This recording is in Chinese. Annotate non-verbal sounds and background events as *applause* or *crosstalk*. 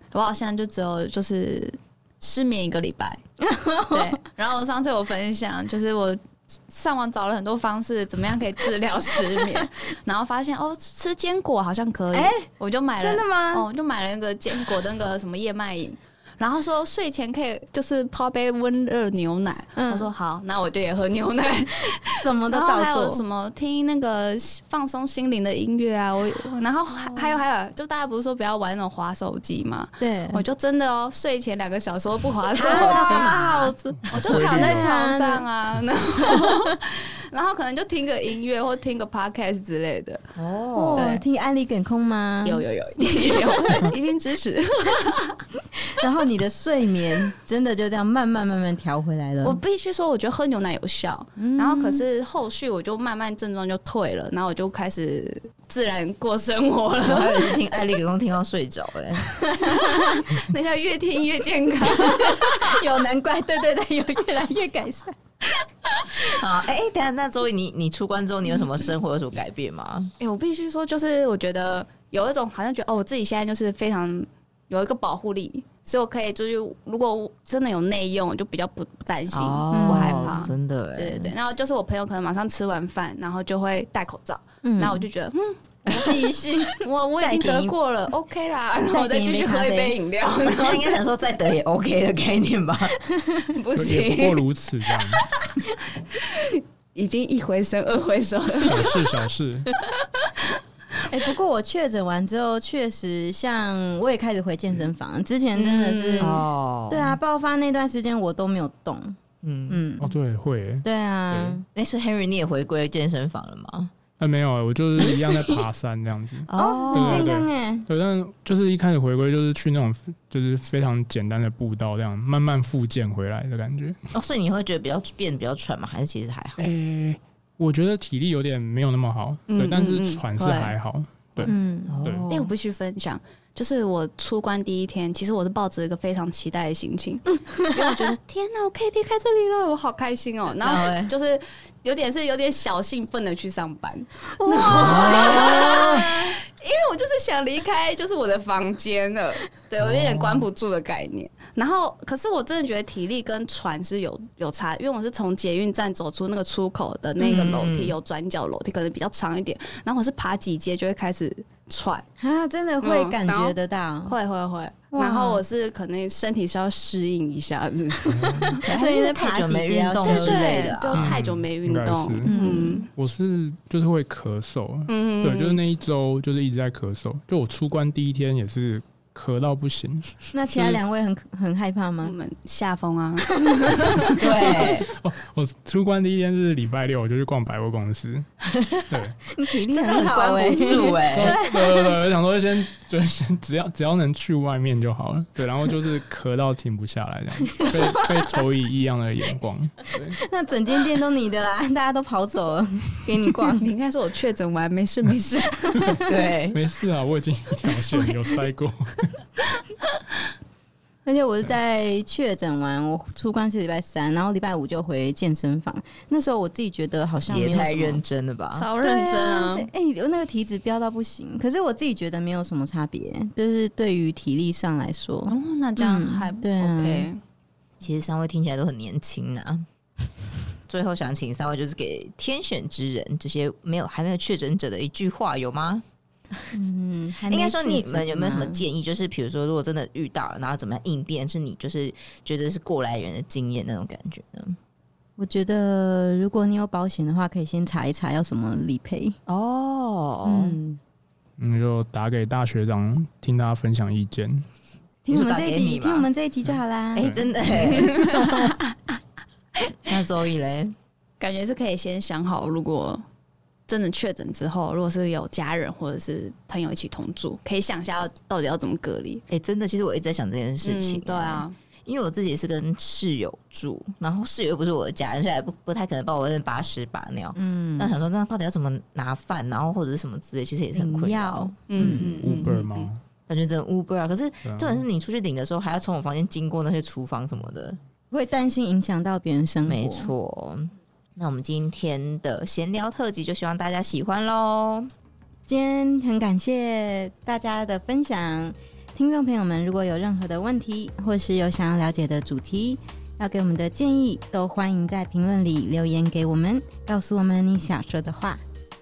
我好像就只有就是失眠一个礼 *laughs* 拜。对，然后我上次有分享，就是我上网找了很多方式，怎么样可以治疗失 *laughs* 眠，然后发现哦，吃坚果好像可以，哎我就买了，真的吗？哦，我就买了那个坚果的那个什么燕麦饮。然后说睡前可以就是泡杯温热牛奶，嗯我说好，那我就也喝牛奶。什 *laughs* 么都然后还照有做，什么听那个放松心灵的音乐啊，我然后还还有还有，就大家不是说不要玩那种滑手机嘛，对，我就真的哦，睡前两个小时都不划 *laughs* 手机，啊，我就躺在床上 *laughs* 啊，然后然后可能就听个音乐或听个 podcast 之类的，哦，哦，听安利梗空吗？有。有有，一定有，嗯 *laughs* 一定支持。然后你的睡眠 *laughs* 真的就这样慢慢慢慢调回来了。我必须说，我觉得喝牛奶有效，然后可是后续我就慢慢症状就退了，然后我就开始自然过生活 *laughs* 了，我 *laughs* 还以为是听艾丽给公听到睡着哎、那个越听越健康。有难怪， *laughs* 对对对，有越来越改善。好，哎、等一下，那周瑜，你你出关之后，你有什么生活有什么改变吗？哎、我必须说，就是我觉得有一种好像觉得哦，我自己现在就是非常有一个保护力，所以我可以就是如果我真的有内用，我就比较不不担心，哦不害怕。哦真的哎、对对对，然后就是我朋友可能马上吃完饭，然后就会戴口罩，嗯然后我就觉得，嗯，继续，我我已经再点得一过了，OK 啦，然后我再再点一继续杯喝咖一啡杯饮料， *laughs* 他应该想说再得也 OK 的概念吧？不就也不过行，如此这样， *laughs* 已经一回生二回熟了。小事小事。 *laughs* 哎、不过我确诊完之后，确实像我也开始回健身房，之前真的是， *laughs* 哦对，啊，爆发那段时间我都没有动，嗯，哎嗯，哦，对，会耶。对啊，嗯那、是 Henry，你也回归健身房了吗？哎、哎，没有、欸，我就是一样在爬山这样 *laughs* 子。哦，很哦，健康哎、对，但就是一开始回归就是去那种就是非常简单的步道，这样慢慢复健回来的感觉。哦，所以你会觉得比较变得比较喘吗？还是其实还好？哎诶、我觉得体力有点没有那么好，嗯对，但嗯是嗯喘是会还好。对嗯，对哦哎、我必须分享，就是我出关第一天，其实我是抱着一个非常期待的心情，因为我觉得天哪，我可以离开这里了，我好开心哦、然然后嘞后 *laughs* 就是有点是有点小兴奋的去上班，因为我就是想离开，就是我的房间了，对我有点关不住的概念。然后，可是我真的觉得体力跟喘是有有差，因为我是从捷运站走出那个出口的那个楼梯，嗯有转角楼梯，可能比较长一点，然后我是爬几阶就会开始喘。啊，真的嗯会感觉得到，会会会，哇然后我是可能身体是要适应一下 *laughs* 子，可能还是因为太久没运动对之类的啊、就太久没运应该动是，嗯我是就是会咳嗽，啊嗯，对，就是那一周就是一直在咳嗽，就我出关第一天也是咳到不行， *laughs* 那其他两位很很害怕我嗯吗？们下风 *laughs* 啊， *laughs* 对，我出关第一天是礼拜六，我就去逛百货公司。对， *laughs* 你体力真的很好关哎、不住欸哎、然后对对对，我想说先就是先只要只要能去外面就好了。对，然后就是咳到停不下来，这样子被被投以异样的 *laughs* 眼光。对， *laughs* 那整间店都你的啦， *laughs* 大家都跑走了， *laughs* 给你 *laughs* 逛。你应该说我确诊完没事没 *laughs* 事， *laughs* 对，没事啊，我已经一条线有塞过。 *laughs* 而且我是在确诊完，我出关是礼拜三，然后礼拜五就回健身房。那时候我自己觉得好像没也有太什么认真了吧？超对认真啊是，哎、你那个体脂飙到不行，可是我自己觉得没有什么差别，就是对于体力上来说，哦，那这样嗯还对啊 OK，其实三位听起来都很年轻 *laughs* 啊。最后想请三位，就是给天选之人这些没有还没有确诊者的一句话有吗？嗯，还没应该说你确诊们有没有什么嘛建议？就是比如说，如果真的遇到了，然后怎么样应变？是你就是觉得是过来人的经验那种感觉呢？我觉得如果你有保险的话，可以先查一查要怎么理赔。哦，嗯，嗯，就打给大学长，听他分享意见。听我们这你说打一给你集，吧听我们这一集就好啦。哎、真的、 *laughs* 欸。那周易嘞，感觉是可以先想好，如果真的确诊之后，如果是有家人或者是朋友一起同住，可以想一下到底要怎么隔离哎、真的，其实我一直在想这件事情、嗯对，啊，因为我自己是跟室友住，然后室友又不是我的家人，所以还不不太可能帮我在那边把屎把尿。嗯那想说，那到底要怎么拿饭，然后或者是什么之类，其实也是很困领扰药。，嗯嗯嗯 Uber 嗯嗯吗？感觉真的 Uber 啊，可是对啊重点是你出去领的时候，还要从我房间经过那些厨房什么的。会担心影响到别人生活。没，错。那我们今天的闲聊特辑就希望大家喜欢喽。今天很感谢大家的分享，听众朋友们，如果有任何的问题，或是有想要了解的主题，要给我们的建议，都欢迎在评论里留言给我们，告诉我们你想说的话。